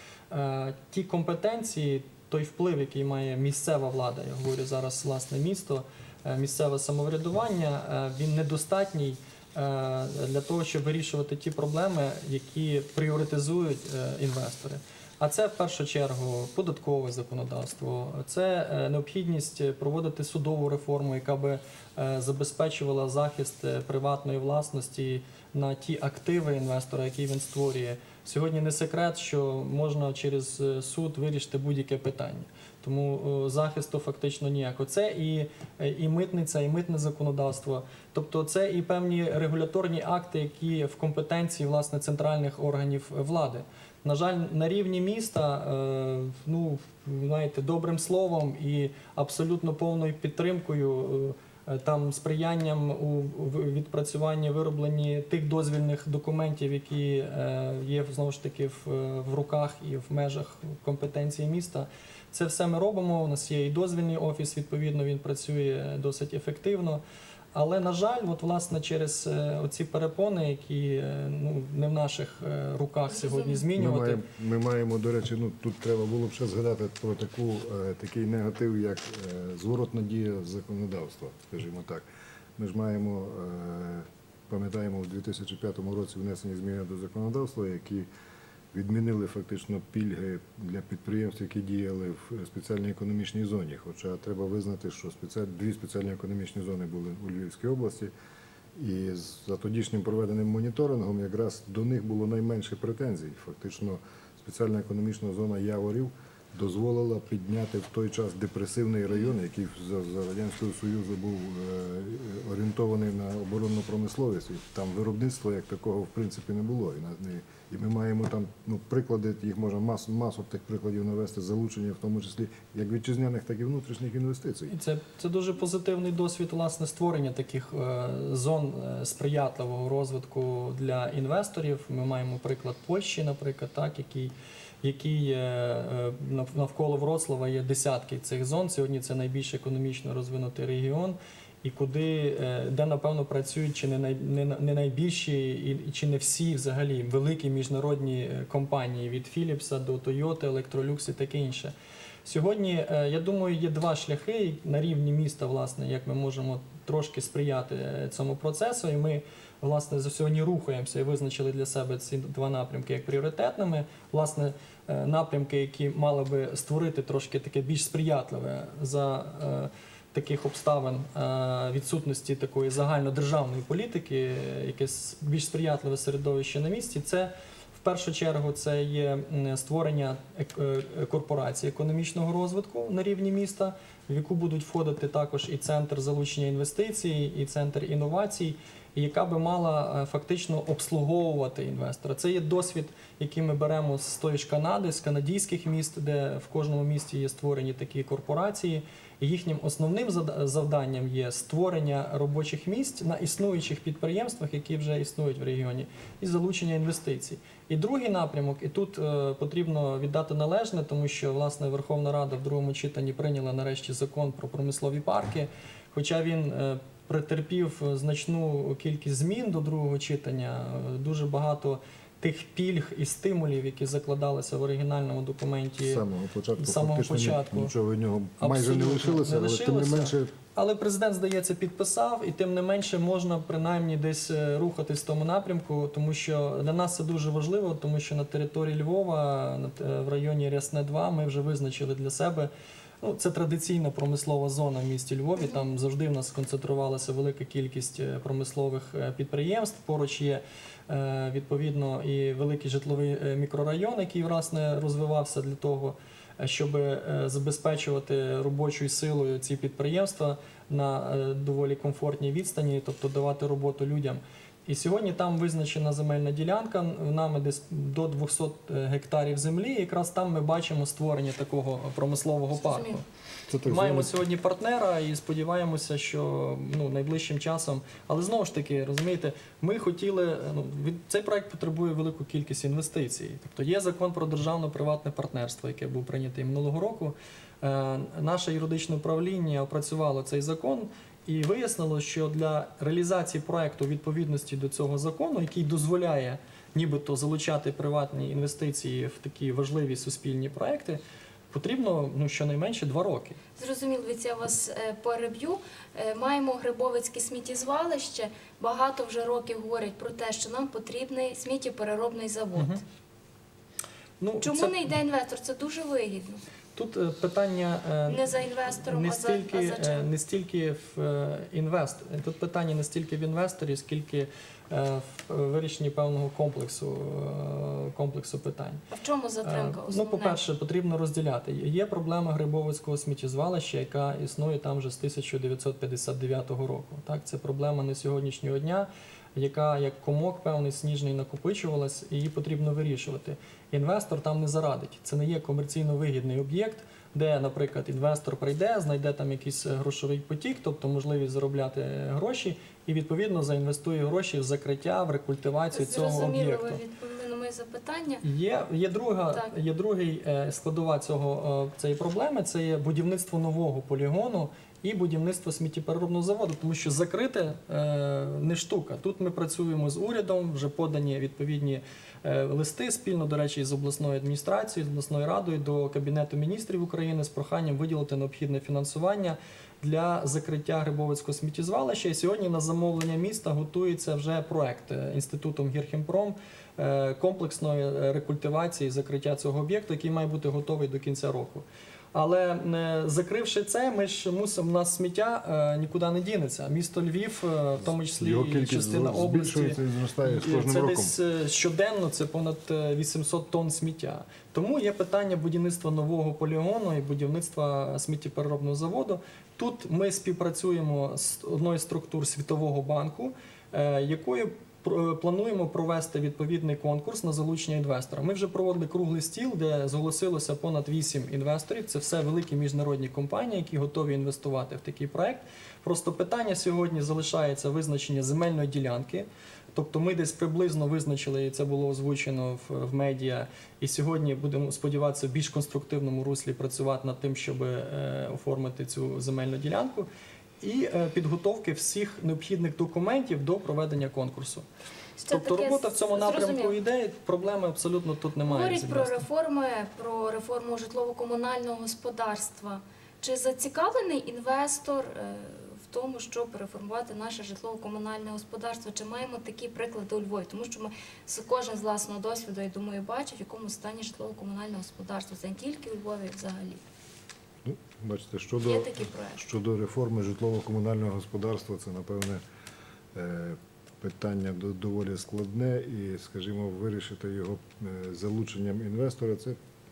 е, ті компетенції, той вплив, який має місцева влада, я говорю зараз власне місто, е, місцеве самоврядування, е, він недостатній е, для того, щоб вирішувати ті проблеми, які пріоритизують е, інвестори. А це в першу чергу податкове законодавство, це е, необхідність проводити судову реформу, яка би е, забезпечувала захист е, приватної власності на ті активи інвестора, які він створює. Сьогодні не секрет, що можна через суд вирішити будь-яке питання. Тому захисту фактично ніякого. Це і, і митниця, і митне законодавство. Тобто це і певні регуляторні акти, які в компетенції власне центральних органів влади. На жаль, на рівні міста, е, ну знаєте, добрим словом і абсолютно повною підтримкою. е, Там сприянням у відпрацюванні виробленні тих дозвільних документів, які е, є знову ж таки в руках і в межах компетенції міста. Це все ми робимо. У нас є і дозвільний офіс, відповідно, він працює досить ефективно. Але на жаль, от власне через е, оці перепони, які е, ну не в наших е, руках сьогодні Ми маємо, ми маємо, до речі, ну тут треба було б ще згадати про таку такий негатив, як зворотна дія законодавства, скажімо так. Ми ж маємо, пам'ятаємо, у 2005 році внесені зміни до законодавства, які відмінили фактично пільги для підприємств, які діяли в спеціальній економічній зоні. Хоча треба визнати, що дві спеціальні економічні зони були у Львівській області. І за тодішнім проведеним моніторингом якраз до них було найменше претензій. Фактично, спеціальна економічна зона Яворів дозволила підняти в той час депресивний район, який за, Радянського Союзу був е, орієнтований на оборонну промисловість. Там виробництва як такого в принципі не було. І ми маємо там ну, приклади, їх можна масу, масу тих прикладів навести, залучення, в тому числі як вітчизняних, так і внутрішніх інвестицій. І це, це дуже позитивний досвід власне створення таких е, зон е, сприятливого розвитку для інвесторів. Ми маємо приклад Польщі, наприклад, так, який, який е, нав- навколо Вроцлава є десятки цих зон. Сьогодні це найбільш економічно розвинутий регіон. І куди, е, де напевно працюють чи не най, не, не найбільші, і чи не всі взагалі великі міжнародні е, компанії від Philips до Toyota, Electrolux і таке інше. Сьогодні, я думаю, є два шляхи на рівні міста, власне, як ми можемо трошки сприяти цьому процесу. І ми, власне, за сьогодні рухаємося і визначили для себе ці два напрямки як пріоритетними. Власне, е, напрямки, які мали би створити трошки таке більш сприятливе за е, таких обставин е, відсутності такої загальнодержавної політики, якесь більш сприятливе середовище на місці. Це В першу чергу це є створення корпорації економічного розвитку на рівні міста, в яку будуть входити також і центр залучення інвестицій, і центр інновацій, яка би мала е, фактично обслуговувати інвестора. Це є досвід, який ми беремо з тої ж Канади, з канадійських міст, де в кожному місті є створені такі корпорації. Їхнім основним завданням є створення робочих місць на існуючих підприємствах, які вже існують в регіоні, і залучення інвестицій. І другий напрямок, і тут е, потрібно віддати належне, тому що власне Верховна Рада в другому читанні прийняла нарешті закон про промислові парки. Хоча він е, претерпів е, значну кількість змін до другого читання, е, дуже багато тих пільг і стимулів, які закладалися в оригінальному документі. Самого початку самого початку. нічого від нього майже не лишилося, не але тим не менше Але президент, здається, підписав, і тим не менше можна принаймні десь е, рухатись в тому напрямку, тому що для нас це дуже важливо, тому що на території Львова, в районі Рясне 2 ми вже визначили для себе. Ну, це традиційна промислова зона в місті Львові. Там завжди в нас сконцентрувалася велика кількість е, промислових е, підприємств. Поруч є е, відповідно і великий житловий мікрорайон, який власне розвивався для того, щоб забезпечувати робочою силою ці підприємства на доволі комфортній відстані, тобто давати роботу людям. І сьогодні там визначена земельна ділянка, нами десь до 200 гектарів землі. І якраз там ми бачимо створення такого промислового парку. Це Маємо сьогодні партнера і сподіваємося, що ну найближчим часом. Але знову ж таки, розумієте, ми хотіли ну від цей проект потребує велику кількість інвестицій. Тобто є закон про державно-приватне партнерство, яке був прийнятий минулого року. Е, Наше юридичне управління опрацювало цей закон. І вияснило, що для реалізації проекту відповідності до цього закону, який дозволяє нібито залучати приватні інвестиції в такі важливі суспільні проекти, потрібно ну щонайменше два роки. Зрозуміло, від я вас е, переб'ю. Е, Маємо Грибовицьке сміттєзвалище. Багато вже років говорять про те, що нам потрібний сміттєпереробний завод. Мгм. Ну, Чому це- не йде інвестор? Це дуже вигідно. Тут е, питання е, Не за інвестором, не а за, стільки, а за е, чим? не стільки в інвест. Тут питання не стільки в інвесторі, скільки в вирішенні певного комплексу, комплексу питань. А в чому затримка Е, Ну, по-перше, потрібно розділяти. Є проблема Грибовицького сміттєзвалища, яка існує там вже з 1959 року. Так, це проблема не сьогоднішнього дня, яка як комок певний сніжний накопичувалась, і її потрібно вирішувати. Інвестор там не зарадить. Це не є комерційно вигідний об'єкт, де, наприклад, інвестор прийде, знайде там якийсь е, грошовий потік, тобто можливість заробляти гроші, і відповідно заінвестує гроші в закриття, в рекультивацію цього об'єкту. відповіли на моє запитання. Є, є друга, Так. є другий е, складова цього е, цієї проблеми. Це є будівництво нового полігону і будівництво сміттєпереробного заводу, тому що закрите е, не штука. Тут ми працюємо з урядом, вже подані відповідні е, листи спільно, до речі, з обласною адміністрацією, з обласною радою до кабінету міністрів України з проханням виділити необхідне фінансування. Для закриття Грибовицького сміттєзвалища і сьогодні на замовлення міста готується вже проект е, інститутом Гірхімпром комплексної рекультивації закриття цього об'єкту, який має бути готовий до кінця року. Але е, закривши це, ми ж мусимо, у нас сміття е, нікуди не дінеться. Місто Львів, е, в тому числі його і кількість частина області, збільшується і зростає з кожним це роком. десь е, щоденно це понад е, 800 тонн сміття. Тому є питання будівництва нового полігону і будівництва сміттєпереробного заводу. Тут ми співпрацюємо з одною з структур Світового банку, е, якою плануємо провести відповідний конкурс на залучення інвестора. Ми вже проводили круглий стіл, де зголосилося понад 8 інвесторів. Це все великі міжнародні компанії, які готові інвестувати в такий проект. Просто питання сьогодні залишається визначення земельної ділянки. Тобто ми десь приблизно визначили, і це було озвучено в, в медіа. І сьогодні будемо сподіватися в більш конструктивному руслі працювати над тим, щоб е, оформити цю земельну ділянку, і е, підготовки всіх необхідних документів до проведення конкурсу. Ще тобто таке робота в цьому напрямку зрозуміло. йде, проблеми абсолютно тут немає. Говорять про реформи, про реформу житлово-комунального господарства. Чи зацікавлений інвестор е, в тому, щоб реформувати наше житлово-комунальне господарство? Чи маємо такі приклади у Львові? Тому що ми з- кожен з власного досвіду, я думаю, бачив, в якому стані житлово-комунальне господарство. Це не тільки у Львові, а взагалі. Бачите, щодо, щодо реформи житлово-комунального господарства, це напевне е, питання доволі складне, і, скажімо, вирішити його е, залученням інвестора, це